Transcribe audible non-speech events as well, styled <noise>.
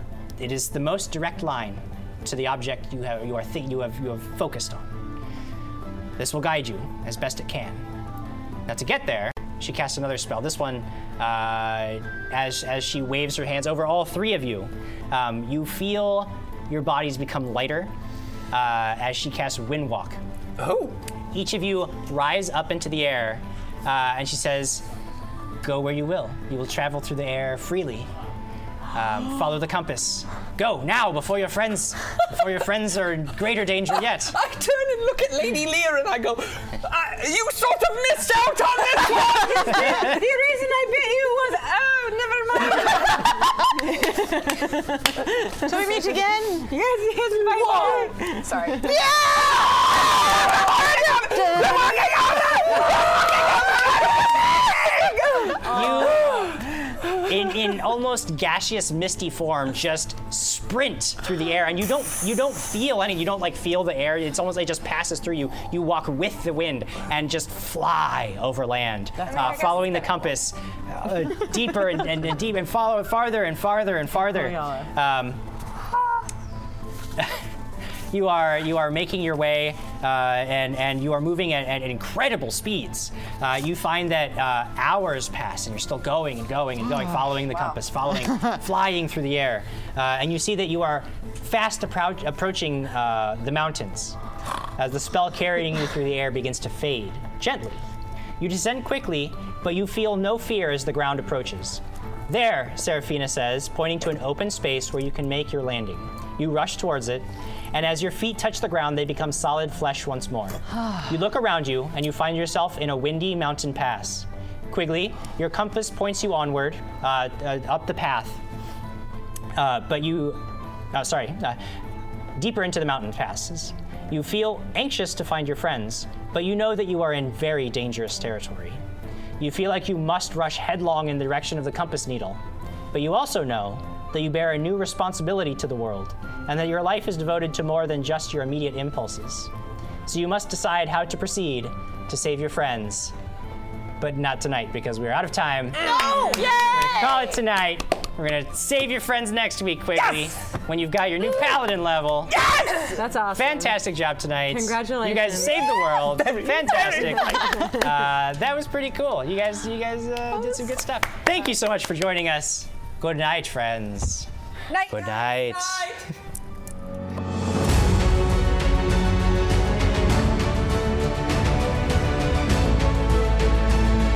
it is the most direct line to the object you have you are think you have you have focused on. This will guide you as best it can. Now to get there, she casts another spell. This one, uh, as as she waves her hands over all three of you, um, you feel your bodies become lighter uh, as she casts Wind Walk. Oh, Each of you rise up into the air, uh, and she says, "Go where you will. You will travel through the air freely. Um, follow the compass. Go now before your friends before your friends are in greater danger yet." I turn and look at Lady Lear and I go, I, "You sort of missed out on this one." <laughs> the reason I bit you was oh, never mind. So we meet again. yes, yes, my Whoa. bad. Sorry. You, in, in almost gaseous, misty form, just sprint through the air, and you don't you don't feel any. You don't like feel the air. It's almost like it just passes through you. You walk with the wind and just fly over land, uh, following the compass uh, deeper and, and, and deep, and follow farther and farther and farther. Um, you are you are making your way uh, and and you are moving at, at incredible speeds. Uh, you find that uh, hours pass and you're still going and going and going, following the compass, following, flying through the air, uh, and you see that you are fast approach, approaching uh, the mountains as the spell carrying you through the air begins to fade gently. You descend quickly, but you feel no fear as the ground approaches. There, Seraphina says, pointing to an open space where you can make your landing. You rush towards it, and as your feet touch the ground, they become solid flesh once more. you look around you, and you find yourself in a windy mountain pass. Quigley, your compass points you onward, uh, uh, up the path, uh, but you, oh, sorry, uh, deeper into the mountain passes. You feel anxious to find your friends, but you know that you are in very dangerous territory. You feel like you must rush headlong in the direction of the compass needle, but you also know that you bear a new responsibility to the world, and that your life is devoted to more than just your immediate impulses. So you must decide how to proceed to save your friends. But not tonight, because we're out of time. Call it tonight. We're gonna save your friends next week, quickly, when you've got your new paladin level. That's awesome. Fantastic job tonight. You guys Congratulations. saved the <laughs> world. Fantastic. uh, that was pretty cool. You guys, you guys uh, did some good stuff. Thank you so much for joining us. Good night, friends. Night. Good night.